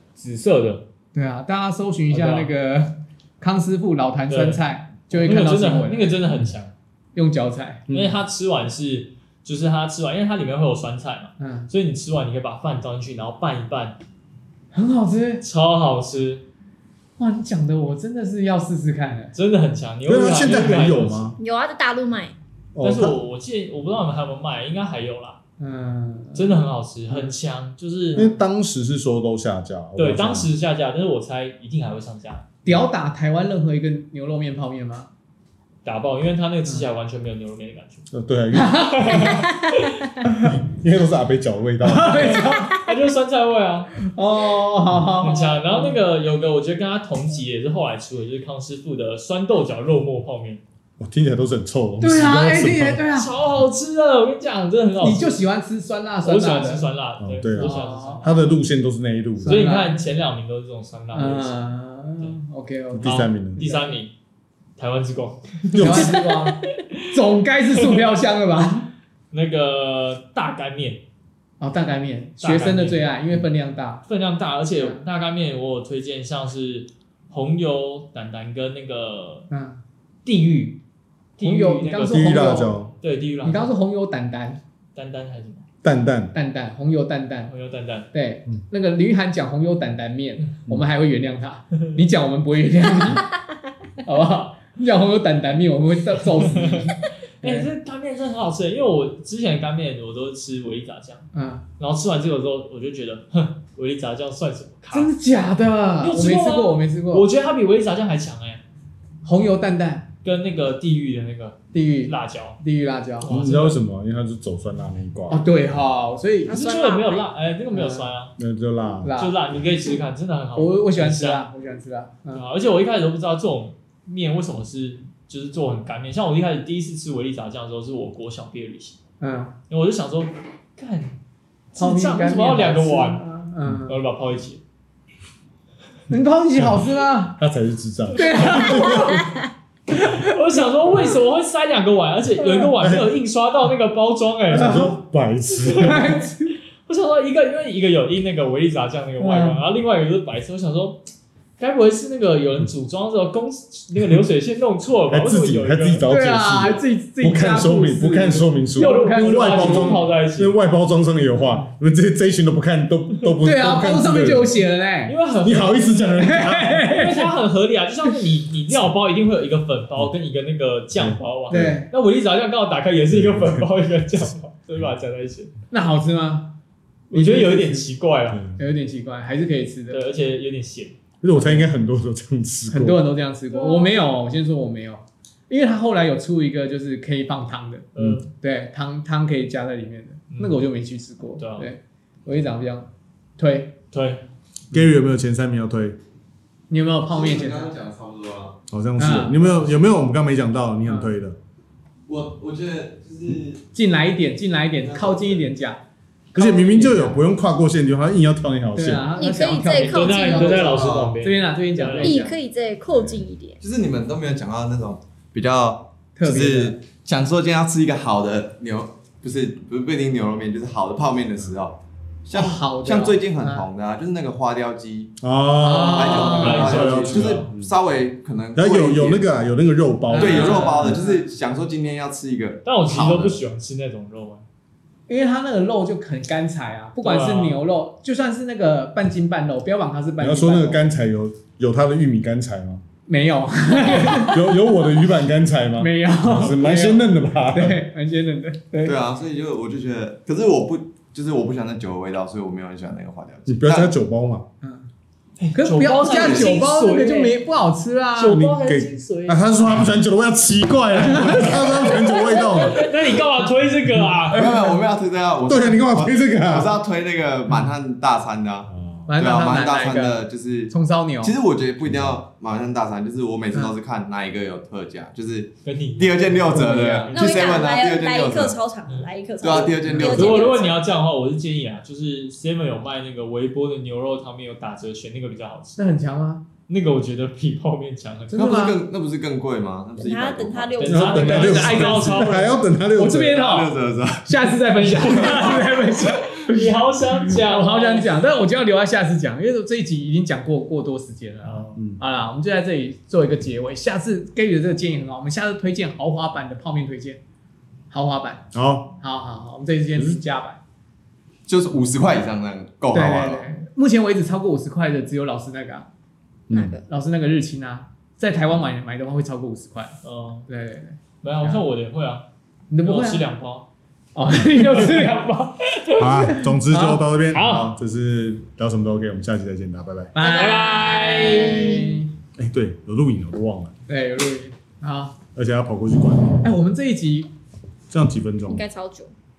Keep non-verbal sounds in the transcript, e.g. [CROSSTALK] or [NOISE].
紫色的，对啊，大家搜寻一哦下对啊那个康师傅老坛酸菜，就会那看到个真新的很闻那。个真的很强，用脚踩，嗯因为它吃完是就是它吃完，因为它里面会有酸菜嘛，嗯，所以你吃完你可以把饭倒进去，然后拌一拌，很好吃。超好吃，哇，你讲的我真的是要试试看的。真的很强。你会对啊，买现在还有？吗？有啊，在大陆卖，你会买但哦，是它我我记得我不知道你们还有没有卖，应该还有啦，嗯，真的很好吃，很强，就因为啊是当时是说都下架，我不对知道当时下架，但是我猜一定还会上架。屌打台湾任何一个牛肉面泡面吗？打爆，因为他那个嗯吃起来完全没有牛肉面的感觉，呃，对啊， [LAUGHS] 因为因为都是阿北脚的味道。它就是酸菜味啊， [LAUGHS] 哦，嗯好好好很，强。然后那个有个我觉得跟他同级也是后来出的，就是康师傅的酸豆角肉末泡啊面，我听起来都是很臭的东西。对啊，不知道哎，是什么对啊，对啊，超好吃的，我跟你讲，真的很好吃。你就喜欢吃酸辣酸我喜辣欢吃的，酸辣的，哦对对啊我喜欢吃酸辣的，它的路线都是那一路的，所以你看前两名都是这种酸辣味。嗯，OK OK，第三名呢？第三名，台湾之光，台湾之光，总该是素飘香了 [LAUGHS] 吧？那个大干面哦，大干面，大干学面生的最爱，因为分量大。分量大，而且嗯大干面我有推荐，像是红油蛋蛋跟那个嗯，地狱，地红狱油你那刚个说第一辣椒对啊地狱辣椒，你刚刚说红油蛋蛋丹丹还是什么蛋蛋，蛋蛋，红油蛋蛋，红油蛋蛋，对嗯，那个林雨涵讲红油蛋蛋面，嗯我们还会原谅 [LAUGHS] 他，你讲我们不会原谅你，好不好？你讲红油蛋蛋面，我们会揍揍死 [LAUGHS] 你。对哎、这干面真的很好吃，欸因为我之前的干面我都吃维力炸酱，嗯，然后吃完这个之后，我就觉得，哼，维力炸酱算什么咖？真的假的？你有我吃没过吗吃过，我没吃过。我觉得它比维力炸酱还强哎、红油蛋蛋，跟那个地狱的那个地狱辣椒，地狱辣椒。哇你知道为什么？因为它是走酸辣那一哦挂，，对哈，所以可是这个没有辣，哎、这个没有酸啊。那就辣。辣就，辣，你可以试试看，真的很好。我我喜欢吃很香，辣，我喜欢吃辣。对嗯，啊而且我一开始都不知道这种面为什么是就是做很干面。像我一开始第一次吃维力炸酱的时候，是我国小毕业旅行，嗯，然后我就想说，干，泡智面障为干什么要面两个好吃碗？啊然嗯，后就把它泡一起。你泡一起好吃吗？他才是 [LAUGHS] 智障，我想说，为什么会塞两个碗？而且有一个碗没有印刷到那个包装，哎他，想说白 [LAUGHS] 痴，我想说一个，因为一个有印那个维力炸酱那个外嗯观，然后另外一个就是白色。我想说，该不会是那个有人组装的时候工那个流水线弄错了吧？还为什自么己有一还个自己找解对啊，还释，自己自己不看加说明，故事不看说明书，又看又外包又装泡在一起因为，外包装上面有画，你们这这一群都不看，都都不对啊，都不看包上面字就的有写了嘞。因为 [LAUGHS] 很你好意思讲人家？因为它很合理啊，就像是你你料包一定会有一个粉包跟一个那个酱包啊。对，那维力炸酱刚好打开也是一个粉包一个酱包，所以把它加在一起。那好吃吗？我觉得有一点奇怪啊，嗯有一点奇怪，还是可以吃对，的。而且有点咸。可是我猜应该很多都这样吃过，很多人都这样吃过，对啊我没有，我先说我没有，因为他后来有出一个就是可以放汤的，嗯，对，汤汤可以加在里面的，嗯那个我就没去吃过。对啊对，我一长这样推，对， Gary 有没有前三名要推？你有没有泡面前刚三刚？讲的差不多了。好像是啊，你有没有有没有我们刚没讲到，你想推的？我我觉得就是进来一点，进来一嗯点，靠近一点讲。而且明明就靠近一有点不用跨过线，就好像硬要跳那条讲对线。啊，你他想可以要跳再边靠都近在哦都在老师旁这边。边啊，这边讲，对这边你讲可以再靠近一点，就是你们都没有讲到那种比较特就别的是想说今天要吃一个好的牛，不是不是不一定牛肉面，就是好的泡面的时候，像、哦好的哦像最近很红的啊，就是那个花雕鸡，哦，白酒那个花雕鸡，白酒就是稍微可能然后有有那个个啊有那个肉包，对有肉包的，就是想说今天要吃一个，但我其实都不喜欢吃那种肉啊，因为它那个肉就很干柴啊，不管是对啊牛嗯肉，就算是那个半斤半肉，不要往它是半斤半你肉。要说那个干柴有有它的玉米干柴吗？没有，有有我的鱼板干柴 [LAUGHS] 吗？没有，是蛮鲜嫩的吧？ [LAUGHS] 对，蛮鲜嫩的，对对啊，所以就我就觉得，可是我不就是我不喜欢那酒的味道，所以我没有很喜欢那个花雕鸡。你不要加但酒包嘛，可是不要加酒包，那个就没不好吃啦。酒包包还还是是精精髓啊，。他说他不喜欢酒的味道，奇怪啊，他说他不喜欢酒的味道嘛。那你干嘛推这个啊？没有没有，我们要推这个，我对啊，你干嘛我推这个我啊？是要推那个满汉大餐的、啊，蛮对啊，大满汉蛮大哪一餐个？的就是葱烧牛其，实我觉得不一定要马上大餐，就是我每次都是看哪一个有特价，就是跟你第二件六折嗯的，那去我跟你讲，seven 啊，第来二件来六一克折，超长，来一克对啊，超长，第二件第二如六折件，果如果你要这样的话，我是建议啊，就是 Seven 有卖那个微波的牛肉汤面有打折，选那个比较好吃。那很强啊吗？那个我觉得比泡面强很多。真那的不是吗？更那不是更贵吗？那不是等一他百多等吗他六等折然他，后等他六那个爱高超还要等他六折，我这边六哈，折的时候，下次再分享， [LAUGHS] 下次再分享。你好想讲，我好想。讲，但我就要留在下次讲，因为这一集已经讲过过多时间了。哦嗯，好啦，我们就在这里做一个结尾。下次给予的这个建议很好，我们下次推荐豪华版的泡面推荐，豪华版，好，好好好，我们这次先是加版。就是五十块以上那个够哦好对玩对了。对，目前为止超过五十块的只有老师那个、啊，嗯哪个？老师那个日清啊，在台湾买买的话会超过五十块。嗯，对对对，没有，像我的也会啊，你都不我会、吃啊、两包。哦， [LAUGHS] 你有吃两包，好啊，总之就到这边，好好，这是聊什么都 OK，我们下期再见，大家拜拜。拜拜拜拜。哎，对，有录影我都忘了，对，有录音。好，而且还要跑过去管，哎，我们这一集这样几分钟应，该超久。